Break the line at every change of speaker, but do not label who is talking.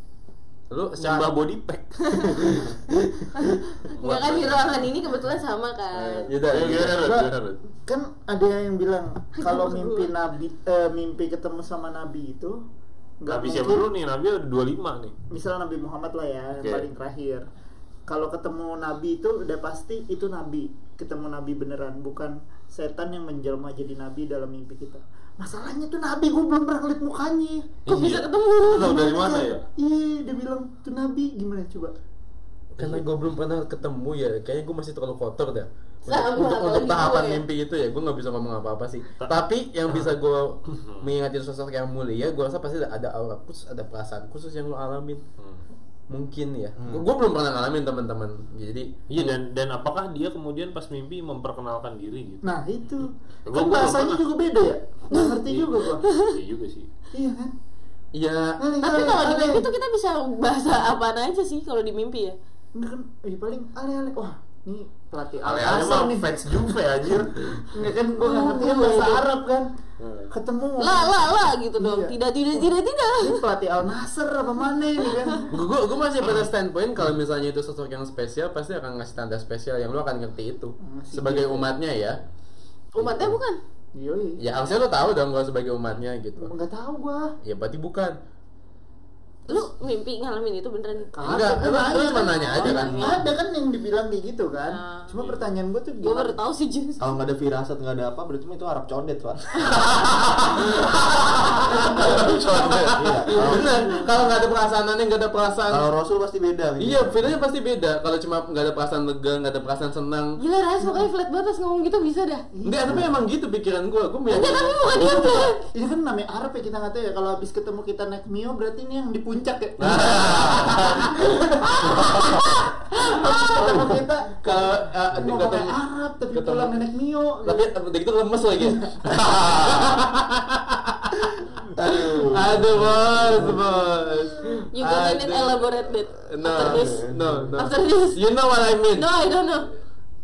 Lu
sembah body pack.
Nggak kan di ruangan ini kebetulan sama kan.
Ya, Gimana, Rud?
kan ada yang bilang kalau mimpi nabi, eh, mimpi ketemu sama nabi itu nggak
Nabi siapa
mungkin-
dulu nih? Nabi ada 25 nih
misal Nabi Muhammad lah ya yang
Oke.
paling terakhir kalau ketemu Nabi itu udah pasti itu Nabi ketemu Nabi beneran bukan setan yang menjelma jadi Nabi dalam mimpi kita masalahnya tuh Nabi gue belum pernah ngeliat mukanya
Kok
Iya.
bisa ketemu?
Tahu dari mana ya?
iya dia bilang tuh Nabi gimana coba
karena gue belum pernah ketemu ya kayaknya gue masih terlalu kotor dah untuk,
Sama,
untuk, untuk tahapan
gue ya.
mimpi itu ya gue nggak bisa ngomong apa apa sih tapi yang bisa gue mengingati sosok yang mulia gue rasa pasti ada, ada aura khusus ada perasaan khusus yang lo alamin. Mungkin ya. Gue belum pernah ngalamin teman-teman. Jadi
Iya dan dan apakah dia kemudian pas mimpi memperkenalkan diri gitu?
nah itu.
Gua-
kan
gua
bahasanya juga beda ya? Nggak ngerti juga gua.
Iya juga sih.
iya kan?
Ya
Aneh,
Tapi kalau di mimpi tuh kita bisa bahasa apaan aja sih kalau di mimpi ya.
Enggak kan, eh paling ale-ale. Wah, ini pelatih Al-Azhar
mah
nih.
fans Juve anjir
Enggak kan, gua nggak ngerti kan bahasa Arab kan. Ketemu.
La la la gitu dong.
Iya.
Tidak tidak tidak tidak.
Ini pelatih Al Nasser apa mana ini kan?
gue gue masih pada standpoint kalau misalnya itu sosok yang spesial pasti akan ngasih tanda spesial yang lo akan ngerti itu sebagai
gitu.
umatnya ya
Umatnya bukan.
Yoi.
ya harusnya lo tahu dong kalau sebagai umatnya gitu
Enggak tahu gua.
ya berarti bukan
Lu mimpi ngalamin itu beneran?
Enggak,
Gua
emang lu cuma nanya aja kan?
Ada kan yang dibilang kayak gitu kan.
Ah.
Cuma pertanyaan gua tuh
Gue baru tahu sih Jus.
Kalau nggak ada firasat nggak ada apa berarti itu Arab condet pak.
Iya, bener. Kalau nggak ada perasaan aneh, nggak ada perasaan.
Kalau Rasul pasti beda. gitu.
Iya, videonya pasti beda. Kalau cuma nggak ada perasaan lega, nggak ada perasaan senang.
Gila Ras, pokoknya flat banget pas ngomong gitu bisa dah.
Enggak, tapi emang gitu pikiran gue. Gue
Enggak,
meyakini.
tapi bukan gitu.
Ini kan namanya Arab ya kita nggak tahu ya. Kalau habis ketemu kita naik Mio berarti ini yang di puncak ya. ketemu kita
eh, ini
ngomongnya
ketemu,
Arab tapi
ketemu-
pulang naik Mio.
tapi udah gitu lemes lagi. Aduh, aduh bos, bos.
You gonna need
Aduh.
elaborate bit
No,
after this.
no, no.
After this.
You know what I mean.
No, I don't know.